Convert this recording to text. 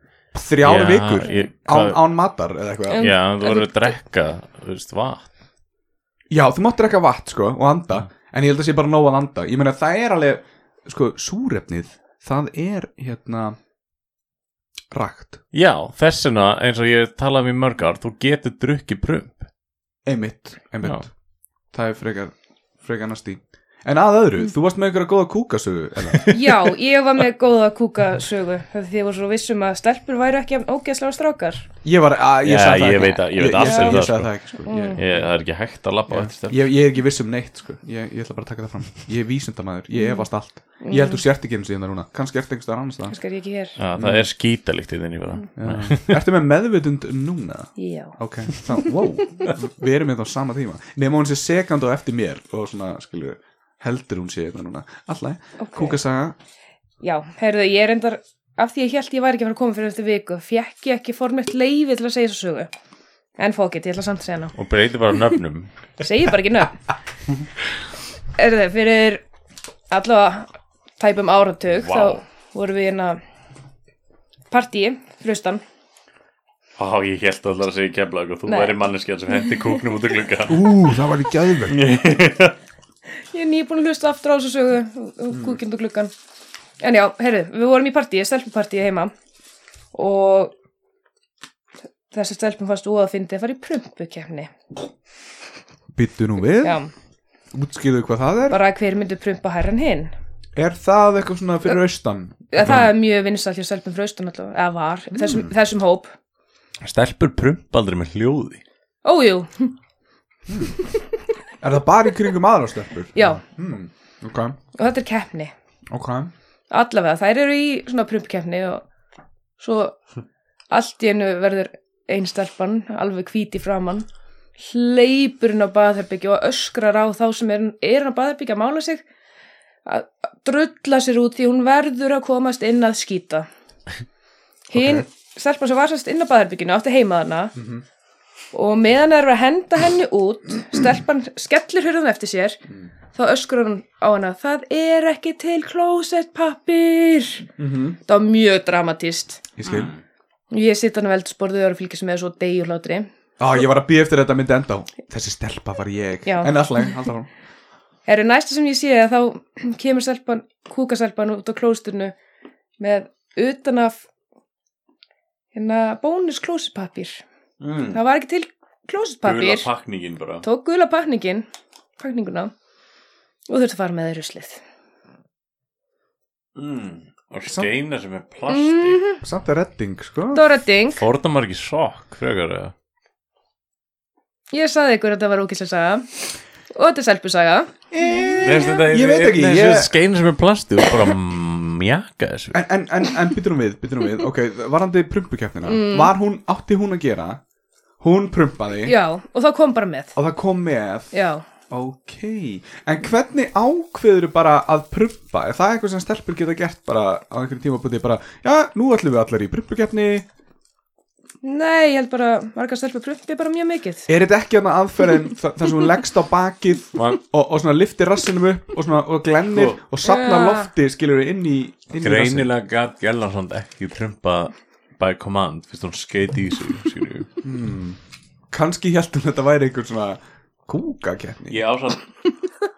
þrjár Já, vikur ég- án, hvað- án matar eða eitthvað En- Já, en þú en- voru að drekka, þú veist, vatn já, þú mátt drekka vatn sko og anda en ég held að sé bara nóg að anda ég meina það er alveg, sko, súrefnið það er hérna rakt, Já, þessina, eins og ég talaði um í mörg ár, þú getur drukkið prump einmitt, einmitt. Já. það er frekar frekar næstí en að öðru, þú varst með einhverja góða kúkasögu eða? Já, ég var með góða kúkasögu af því ég var svo viss um að stelpur væru ekki ógeðslega strákar ég var, að, ég Já, sagði það ég ekki. veit að- ég veit ég, alls ég, um ég það, sagði sko. það ekki sko. ég, ég, Það er ekki hægt að labba á eftir stelpu ég, ég er ekki viss um neitt sko. ég, ég ætla bara að taka það fram ég er vísindamæður, Mm. ég efast allt ég held þú sért ekki eins og ég það núna, kannski ert einhverstaðar annars það Kannski er ég ekki hér Já, það er skítalikt í þinni bara Já. Ertu með meðvitund núna? Já, Ok, þá, wow Við erum hérna á sama tíma Nefnum hún sé sekund á eftir mér og svona, skilju, heldur hún sé þetta núna Alltaf, ok kúkasaga Já, heyrðu, ég er endar af því ég held ég væri ekki að fara að koma fyrir eftir viku fekk ég ekki formett leifi til að segja þessu sögu En fókitt, ég ætla samt að segja hana Og breytir bara nöfnum Segir bara ekki nöfn Er það fyrir allavega tæpum áratug Vá. þá vorum við hérna partíi, frustan Á, ég held allar að segja kemla og þú Nei. væri manneskjan sem hendi kúknum út í glugga Ú, það var í gæðveg Ég er nýbúin að hlusta aftur á þessu sögu kúkind og gluggan En já, heyrðu, við vorum í partíi, stelpupartíi heima og þessi stelpum fannst úða að fyndi að fara í prumpukefni Byttu nú við, Já, útskýrðu hvað það er bara hver myndi prumpa hærra en hinn Er það eitthvað svona fyrir austan? Eða Það er mjög vinsalt hjá stelpum frustan allavega, eða var, þessum, þessum hóp Stelpur prump aldrei með hljóði Ójú, Er það bara í kringum aðra stelpur? já, hmm. Ok, og þetta er keppni ok allavega, þær eru í svona prumpkeppni og svo allt í einu verður ein stelpan alveg hvíti framann hleypur inn á baðherbyggja og öskrar á þá sem er, er inn á baðherbyggja að mála sig að að drulla sér út því hún verður að komast inn að skýta hinn stelpan sem var sérst inn á baðherbyggjunu átti heima hana og meðan það eru að henda henni út stelpan skellir hurðum eftir sér þá öskur hann á hana það er ekki til klósettpappir það var mjög dramatíst Ég skil ég sitt hann á eldsporðu og er að fylgja sem er svo degjulátri Á, Ah, ég var að býja eftir að þetta myndi enda á Þessi stelpa var ég Já. En alltaf, alltaf hún er næsta sem ég sé að þá kemur stelpan, kúkaselpan út á klósturnu með utan af hérna bónus klósettpappir það var ekki til klósettpappir pakningin Mm, bara tók gula pakningin pakninguna og þurfti að fara með þeir ruslið mm. Og Samt- steina sem er plasti Mhm. Samt er redding, sko það var redding Fordamar ekki sokk, frekar eða Ég saði ykkur að þetta var ókýrslega saga og þetta er selpusaga Eh, Ég veit ekki, Þessi ég- steina sem er plasti og bara mjaka þessu En, en, en, en býtur hún við, býtur hún við Ok, varandi prumpukeppnina Var hún, átti hún að gera Hún prumpaði Mm. Já, og þá kom bara með Og það kom með Já, Ok, en hvernig ákveður bara að prumpa? Er það eitthvað sem stelpur geta gert bara á einhverjum tímapunkti bara, já, nú ætlum við allar í prumpukeppni nei, ég held bara margar stelpur prumpi bara mjög mikið Er þetta ekki hann aðferðin þar þar sem hún leggst á bakið Man- og, og svona liftir rassinum upp og svona og glennir Sko. og sapnar Ja. lofti skilur við inn í, inn í rassin Greinilega gæt Gjellarsson ekki trumpa by command fyrst hún skeiti í sig skilju. Kanski held hún að þetta væri einhver svona kúkakeppni Ég ásamt